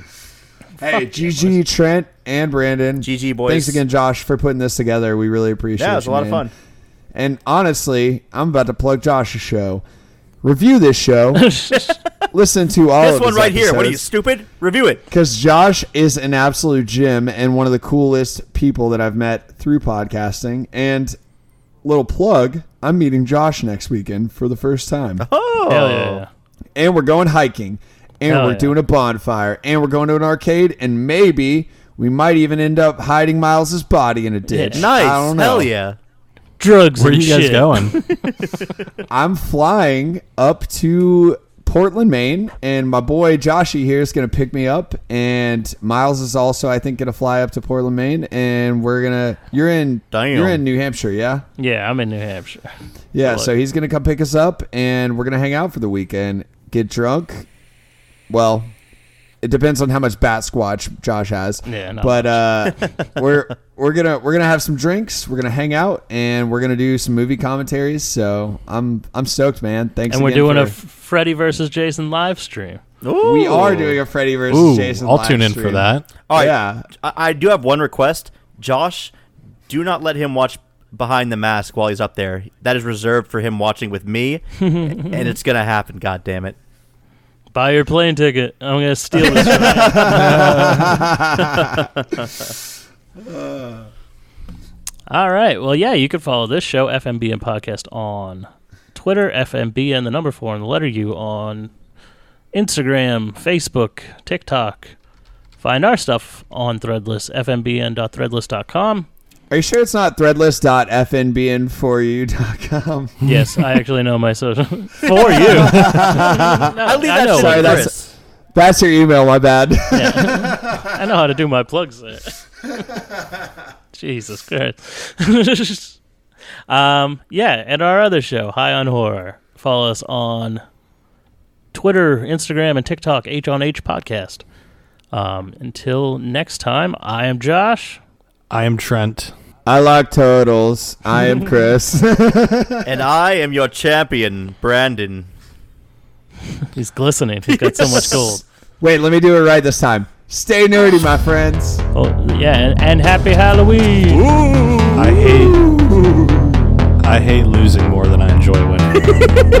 hey, GG, Trent, and Brandon. GG boys. Thanks again, Josh, for putting this together. We really appreciate it. Yeah, it was a you, lot of man. fun. And honestly, I'm about to plug Josh's show. Review this show. Listen to all This of one his right here. What are you episodes. stupid? Review it. Because Josh is an absolute gem and one of the coolest people that I've met through podcasting. And little plug, I'm meeting Josh next weekend for the first time. Oh, Hell yeah. And we're going hiking. And Hell we're yeah. doing a bonfire. And we're going to an arcade. And maybe we might even end up hiding Miles's body in a ditch. nice. I don't know. Hell yeah. Drugs Where are and you guys shit. going? I'm flying up to Portland, Maine, and my boy Joshy here is going to pick me up, and Miles is also, I think, going to fly up to Portland, Maine, and we're gonna. You're in. Damn. You're in New Hampshire, yeah, Yeah, I'm in New Hampshire. yeah. Look. So he's going to come pick us up, and we're going to hang out for the weekend, get drunk. Well, it depends on how much Bat Squatch Josh has. Yeah, not but uh, we're we're gonna we're gonna have some drinks. We're gonna hang out, and we're gonna do some movie commentaries. So I'm I'm stoked, man. Thanks. And we're again doing a for- Freddy versus Jason live stream. Ooh. We are doing a Freddy versus Ooh, Jason. I'll live tune in for stream. that. All right. Yeah. I, I do have one request. Josh, do not let him watch Behind the Mask while he's up there. That is reserved for him watching with me, and it's gonna happen. God damn it. Buy your plane ticket. I'm gonna steal this. from you. All right. Well, yeah, you can follow this show, FMBN Podcast, on Twitter, FMBN, the number four, and the letter U on Instagram, Facebook, TikTok. Find our stuff on Threadless, fmbn.threadless.com. Are you sure it's not threadless.fnbn4u.com? Yes, I actually know my social. For you. I, leave that shit what to it Chris. is. That's your email, my bad. I know how to do my plugs there. Jesus Christ. um, yeah, and our other show, High on Horror. Follow us on Twitter, Instagram, and TikTok, H on H Podcast. Um, until next time, I am Josh. I am Trent. I like totals. I am Chris. And I am your champion, Brandon. He's glistening. He's got so much gold. Wait, let me do it right this time. Stay nerdy, my friends. Oh, yeah, and, and happy Halloween. I hate. I hate losing more than I enjoy